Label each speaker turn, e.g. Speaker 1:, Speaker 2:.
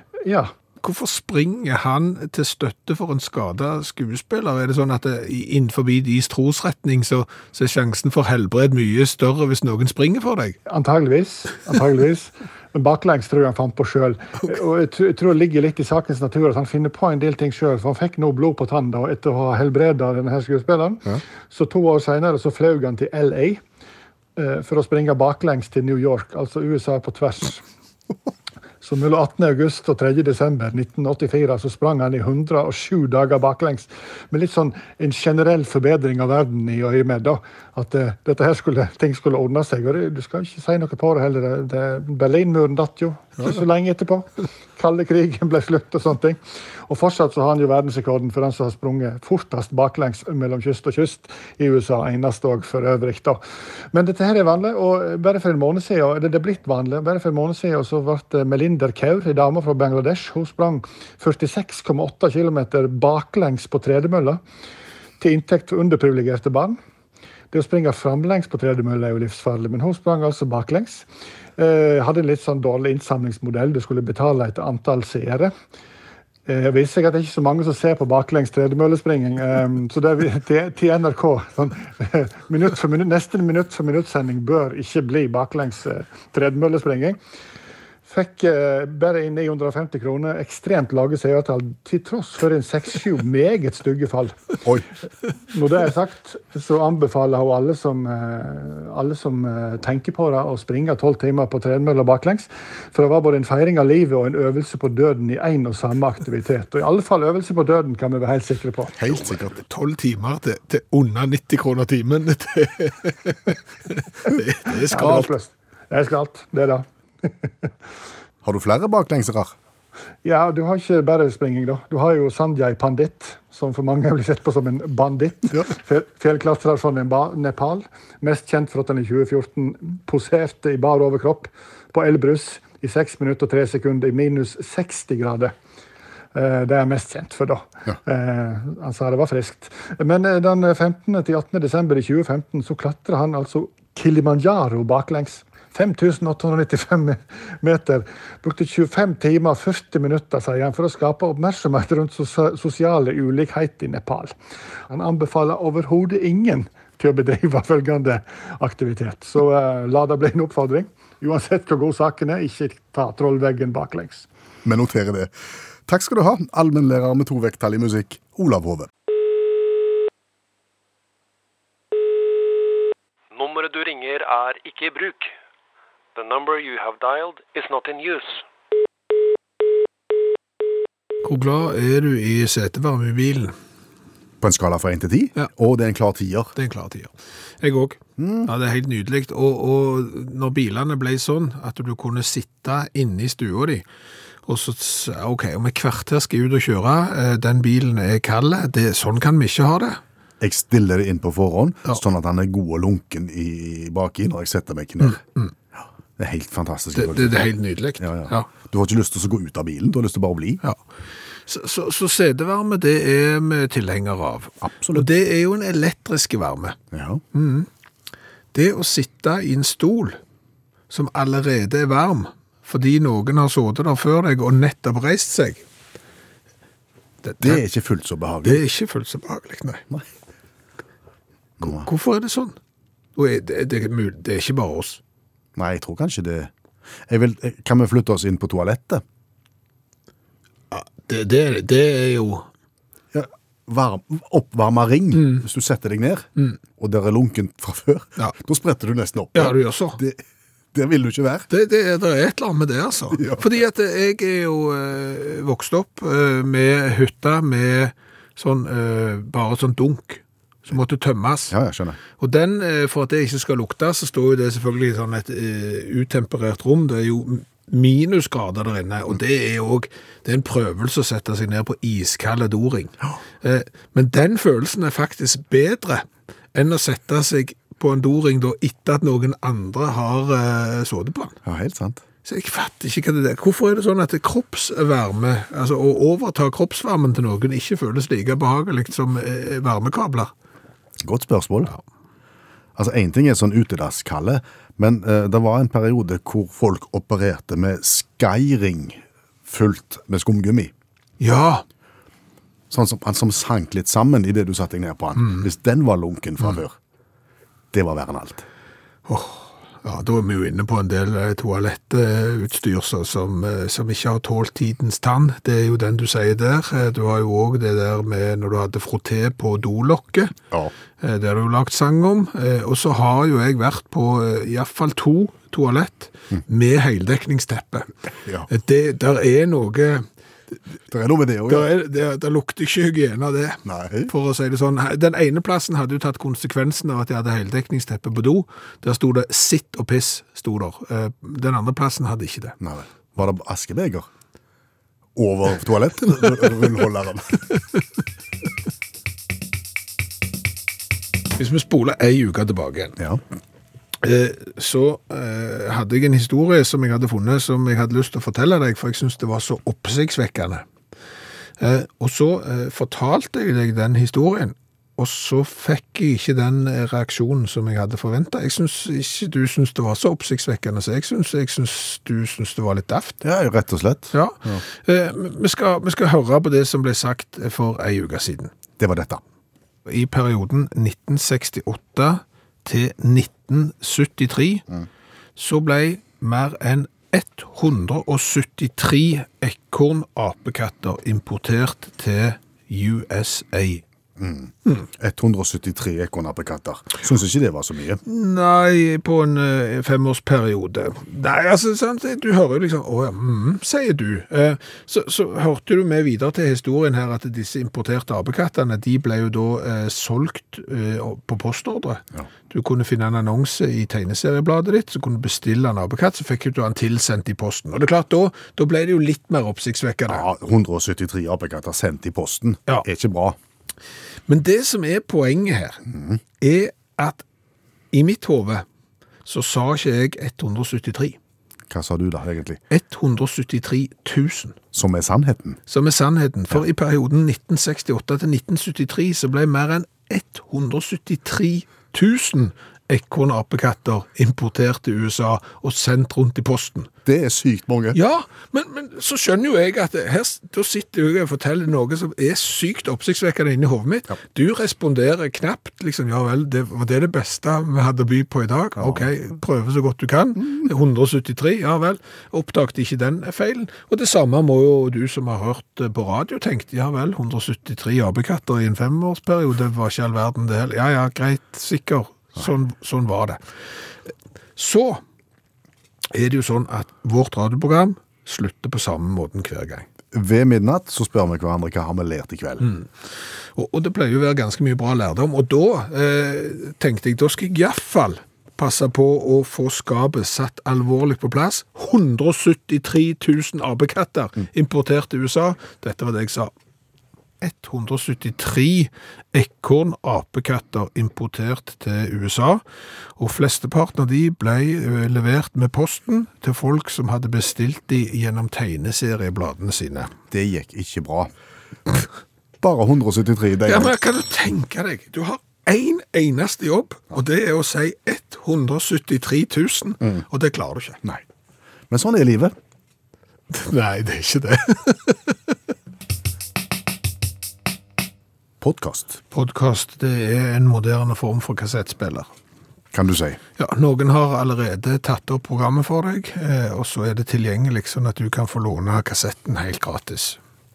Speaker 1: Ja.
Speaker 2: Hvorfor springer han til støtte for en skada skuespiller? Er det sånn at det, i- innenfor deres trosretning så, så er sjansen for helbred mye større hvis noen springer for deg?
Speaker 1: Antageligvis. antageligvis. Men baklengs tror jeg han fant på sjøl. Og jeg tror, det ligger litt i sakens natur at han finner på en del ting sjøl. For han fikk nå blod på tanna etter å ha helbreda denne skuespilleren. skuespilleren. Så to år seinere fløy han til LA eh, for å springe baklengs til New York, altså USA på tvers. Så mellom 18. august og 3. desember 1984 så sprang han i 107 dager baklengs. Med litt sånn en generell forbedring av verden i da. At uh, dette her skulle, ting skulle ordne seg. Og det, du skal ikke si noe på det heller. Det, Berlinmuren datt jo ikke så lenge etterpå. Kalde krigen ble slutt og sånne ting. Og fortsatt så har han jo verdensrekorden for den som har sprunget fortest baklengs mellom kyst og kyst i USA. Eneste òg for øvrig, da. Men dette her er vanlig, og bare for en måned siden, eller det er blitt vanlig, bare for en måned siden så ble Melinder Kaur, en dame fra Bangladesh, hun sprang 46,8 km baklengs på tredemølla til inntekt for underprivilegerte barn. Det å springe framlengs på tredemølle er jo livsfarlig, men hun sprang altså baklengs. Eh, hadde en litt sånn dårlig innsamlingsmodell. Du skulle betale et antall seere. Eh, Det viser seg at det er ikke så mange som ser på baklengs tredemøllespringing. eh, Så det er til, NRK sånn, minutt for minutt, nesten minutt for minuttsending bør ikke bli baklengs eh, tredemøllespringing. Fikk eh, bare inn 950 kroner. Ekstremt lave seertall, til tross for en 6-7 meget stygge fall.
Speaker 3: Oi.
Speaker 1: Når det er sagt, så anbefaler hun alle som, eh, alle som eh, tenker på det, å springe tolv timer på tredemølla baklengs. For det var både en feiring av livet og en øvelse på døden i én og samme aktivitet. Og i alle fall øvelse på døden kan vi være helt sikre på.
Speaker 3: Helt sikkert.
Speaker 2: Tolv timer til, til under 90 kroner timen. Det, det, det er
Speaker 1: Ja, det,
Speaker 2: skralt.
Speaker 1: var det er skralt, det er det.
Speaker 3: Har du flere baklengsere?
Speaker 1: Ja, du har ikke bare springing, da. Du har jo Sanjay Pandit, som for mange blir sett på som en banditt. Ja. Fjellklatrer fra Nepal. Mest kjent for at han i 2014 poserte i bar overkropp på Elbrus i 6 minutter og 3 sekunder i minus 60 grader. Eh, Det er jeg mest kjent for, da. Eh, Han sa det var friskt. Men eh, den 15. til 18. desember i 2015 så klatra han altså Kilimanjaro baklengs. 5895 meter. Brukte 25 timer og 40 minutter sier han, for å skape oppmerksomhet rundt sosiale ulikheter i Nepal. Han anbefaler overhodet ingen til å bedrive følgende aktivitet. Så uh, la det bli en oppfordring. Uansett hvor god saken er, ikke ta trollveggen baklengs.
Speaker 3: Vi noterer det. Takk skal du ha, allmennlærer med to vekttall i musikk, Olav Hove.
Speaker 4: Nummeret du ringer er ikke i bruk. The number you have dialed is not in use.
Speaker 2: Hvor glad er du i setevarme i bilen?
Speaker 3: På en skala fra 1 til 10,
Speaker 2: Ja.
Speaker 3: og det er en klar tier.
Speaker 2: Det er en klar tier. Jeg òg. Ja, det er helt nydelig. Og, og når bilene ble sånn at du kunne sitte inne i stua di, og så OK, om et kvarter skal jeg ut og kjøre, eh, den bilen er kald, sånn kan vi ikke ha det.
Speaker 3: Jeg stiller det inn på forhånd,
Speaker 2: Ja.
Speaker 3: sånn at han er god og lunken i baki når jeg setter meg ned. Ja, det er helt fantastisk.
Speaker 2: Mm, Det, det, det er helt nydelig.
Speaker 3: Ja, ja.
Speaker 2: Ja.
Speaker 3: Du har ikke lyst til å gå ut av bilen, du har lyst til bare å bli.
Speaker 2: Ja. Så, så, så setevarme, det er vi tilhengere av.
Speaker 3: Absolutt.
Speaker 2: Og det er jo en elektrisk varme.
Speaker 3: Ja.
Speaker 2: Det å sitte i en stol som allerede er varm, fordi noen har sittet der før deg og nettopp reist seg, det,
Speaker 3: Det er ikke fullt så behagelig.
Speaker 2: det er ikke fullt så behagelig, nei.
Speaker 3: Nei.
Speaker 2: Hvorfor er det sånn? Det, det, det er ikke bare oss.
Speaker 3: Nei, jeg tror kanskje det vil, Kan vi flytte oss inn på toalettet?
Speaker 2: Det, det, det er jo
Speaker 3: Ja, varm, oppvarma ring, hvis du setter deg ned, og der er lunkent fra før.
Speaker 2: Ja.
Speaker 3: Da spretter du nesten opp.
Speaker 2: Ja, du gjør så.
Speaker 3: Det, der vil du ikke være.
Speaker 2: Det, det, det er et eller annet med det, altså.
Speaker 3: Ja.
Speaker 2: Fordi at jeg er jo eh, vokst opp eh, med hytta med sånn, eh, bare sånn dunk som måtte tømmes.
Speaker 3: Ja, jeg skjønner.
Speaker 2: Og den, eh, for at det ikke skal lukte, så står jo det selvfølgelig i sånn et eh, utemperert rom. Det er jo minusgrader der inne, og det er òg en prøvelse å sette seg ned på iskald doring. Eh, Men den følelsen er faktisk bedre enn å sette seg på en doring da etter at noen andre har uh, sittet på den.
Speaker 3: Ja, helt sant.
Speaker 2: Så jeg fatter ikke hva det er. Hvorfor er det sånn at kroppsvarme, altså å overta kroppsvarmen til noen, ikke føles like behagelig som varmekabler?
Speaker 3: Godt spørsmål. Altså, Én ting er sånn utedasskalde, men eh, det var en periode hvor folk opererte med skyring fullt med skumgummi.
Speaker 2: Ja,
Speaker 3: Sånn som, han som sank litt sammen idet du satte deg ned på han. Hvis den var lunken fra før. Det var verre enn alt.
Speaker 2: Ja, da er vi jo inne på en del eh, toalettutstyr som, eh, som ikke har tålt tidens tann. Det er jo den du sier der. Eh, Du har jo òg det der med når du hadde frotté på dolokket.
Speaker 3: Ja.
Speaker 2: Det har du jo lagt sang om. Og så har jo jeg vært på iallfall i hvert fall to toalett med heldekningsteppe.
Speaker 3: Ja.
Speaker 2: Det, der er noe
Speaker 3: Det er noe med det òg, ja.
Speaker 2: Det, der, der lukter ikke hygiene av det.
Speaker 3: Nei.
Speaker 2: For å si det sånn. Den ene plassen hadde jo tatt konsekvensen av at jeg hadde heldekningsteppe på do. Der sto det 'sitt og piss'. sto der. Eh, Den andre plassen hadde ikke det.
Speaker 3: Nei. Var det askebeger? Over toalettrullholderen?
Speaker 2: Hvis vi spoler ei uke tilbake igjen,
Speaker 3: ja.
Speaker 2: Eh, så eh, hadde jeg en historie som jeg hadde funnet som jeg hadde lyst til å fortelle deg, for jeg syntes det var så oppsiktsvekkende. Eh, og så fortalte jeg deg den historien, og så fikk jeg ikke den reaksjonen som jeg hadde forventa. Jeg syns ikke du syns det var så oppsiktsvekkende, så jeg syns, jeg syns du syns det var litt daft.
Speaker 3: ja, rett og slett.
Speaker 2: Ja. Eh, vi, skal, vi skal høre på det som ble sagt for ei uke siden.
Speaker 3: Det var dette.
Speaker 2: I perioden 1968 til 1973 så ble mer enn 173 ekorn-apekatter importert til USA.
Speaker 3: 173 ekornappekatter. Syns ikke det var så mye.
Speaker 2: Nei, på en eh, femårsperiode. Nei, altså, sant, du hører jo liksom, å ja, mm, sier du. Eh, så, så hørte du med videre til historien her at disse importerte apekattene, de ble jo da eh, solgt på postordre.
Speaker 3: Ja.
Speaker 2: Du kunne finne en annonse i tegneseriebladet ditt, så kunne du bestille en apekatt, så fikk du den tilsendt i posten. Og det er klart, da, da ble det jo litt mer oppsiktsvekkende.
Speaker 3: Ja, 173 apekatter sendt i posten.
Speaker 2: Ja.
Speaker 3: Er ikke bra.
Speaker 2: Men det som er poenget her, er at i mitt hode så sa ikke jeg 173.
Speaker 3: Hva sa du da, egentlig?
Speaker 2: 173 000,
Speaker 3: Som er sannheten?
Speaker 2: som er sannheten. For i perioden 1968 til 1973 så ble mer enn 173 000 ekorn-apekatter importert til USA og sendt rundt i posten.
Speaker 3: Det er sykt mange.
Speaker 2: Ja, men, men så skjønner jo jeg at her, da sitter jeg og forteller noe som er sykt oppsiktsvekkende inni hodet mitt. Du responderer knapt, liksom, ja vel, det, var det det beste vi hadde å by på i dag? Ok, prøve så godt du kan. 173, ja vel. Oppdaget ikke den feilen. Og det samme må jo du som har hørt på radio tenkt, ja vel, 173 apekatter i en femårsperiode var ikke all verden det heller. Ja, ja, greit, sikker. Sånn, sånn var det. Så er det jo sånn at vårt radioprogram slutter på samme måten hver gang.
Speaker 3: Ved midnatt så spør vi hverandre hva har vi lært i kveld.
Speaker 2: Og, og det pleier jo å være ganske mye bra lærdom, og da eh, tenkte jeg, da skal jeg iallfall passe på å få skapet satt alvorlig på plass. 173 000 apekatter importert til USA. Dette var det jeg sa. 173 ekorn-apekatter importert til USA, og flesteparten av de ble eh, levert med posten til folk som hadde bestilt de gjennom tegneseriebladene sine.
Speaker 3: Det gikk ikke bra. Bare 173
Speaker 2: Ja,
Speaker 3: deilig.
Speaker 2: men kan du tenke deg, du har én eneste jobb, og det er å si 173 000, og det klarer du ikke.
Speaker 3: Nei. Men sånn er livet.
Speaker 2: Nei, det er ikke det.
Speaker 3: Podkast,
Speaker 2: Podcast, det er en moderne form for kassettspiller.
Speaker 3: kan du si.
Speaker 2: Ja, noen har allerede tatt opp programmet for deg, eh, og så er det tilgjengelig sånn at du kan få låne kassetten helt gratis.